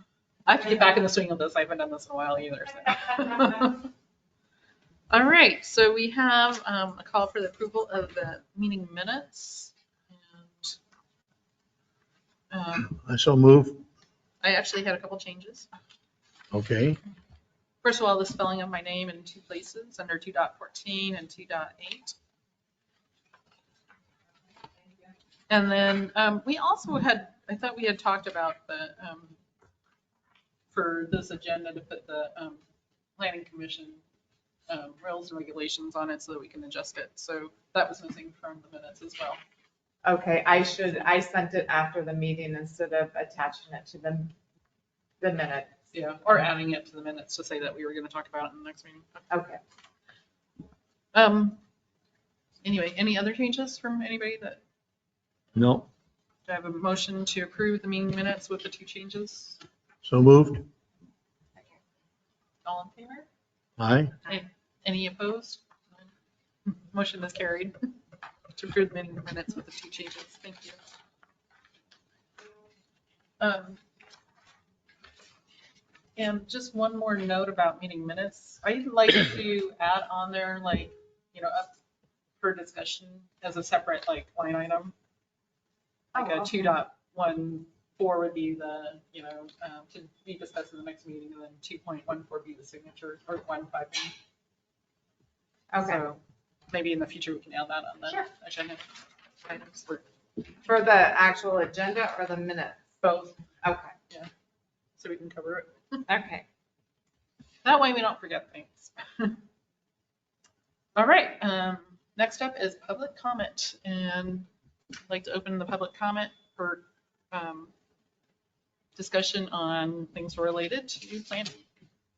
I have to get back in the swing of this. I haven't done this in a while either, so. All right, so we have um, a call for the approval of the meeting minutes. and um, I so move, I actually had a couple changes. okay, First of all, the spelling of my name in two places, under 2.14 and 2.8. And then um, we also had, I thought we had talked about the, um, for this agenda to put the um, planning commission um, rules and regulations on it so that we can adjust it. So that was missing from the minutes as well. okay, I should, I sent it after the meeting instead of attaching it to the, the minutes. Yeah. Or adding it to the minutes to say that we were going to talk about it in the next meeting. Okay, Um. Anyway, any other changes from anybody that no, Do I have a motion to approve the meeting minutes with the two changes? so moved, All in favor? aye, Any opposed? Motion is carried to approve the meeting minutes with the two changes. Thank you. Um, And just one more note about meeting minutes. I'd like to add on there, like, you know, up for discussion as a separate, like, line item. Like Oh, a okay. two dot one four would be the, you know, um, to be discussed in the next meeting, and then two point one four be the signature, or one five. okay. So Maybe in the future, we can add that on Sure. the agenda. items for For the actual agenda or the minutes? Both, Okay, so we can cover it. okay. That way we don't forget things. All right, um, next up is public comment and I'd like to open the public comment for, um, discussion on things related to planning.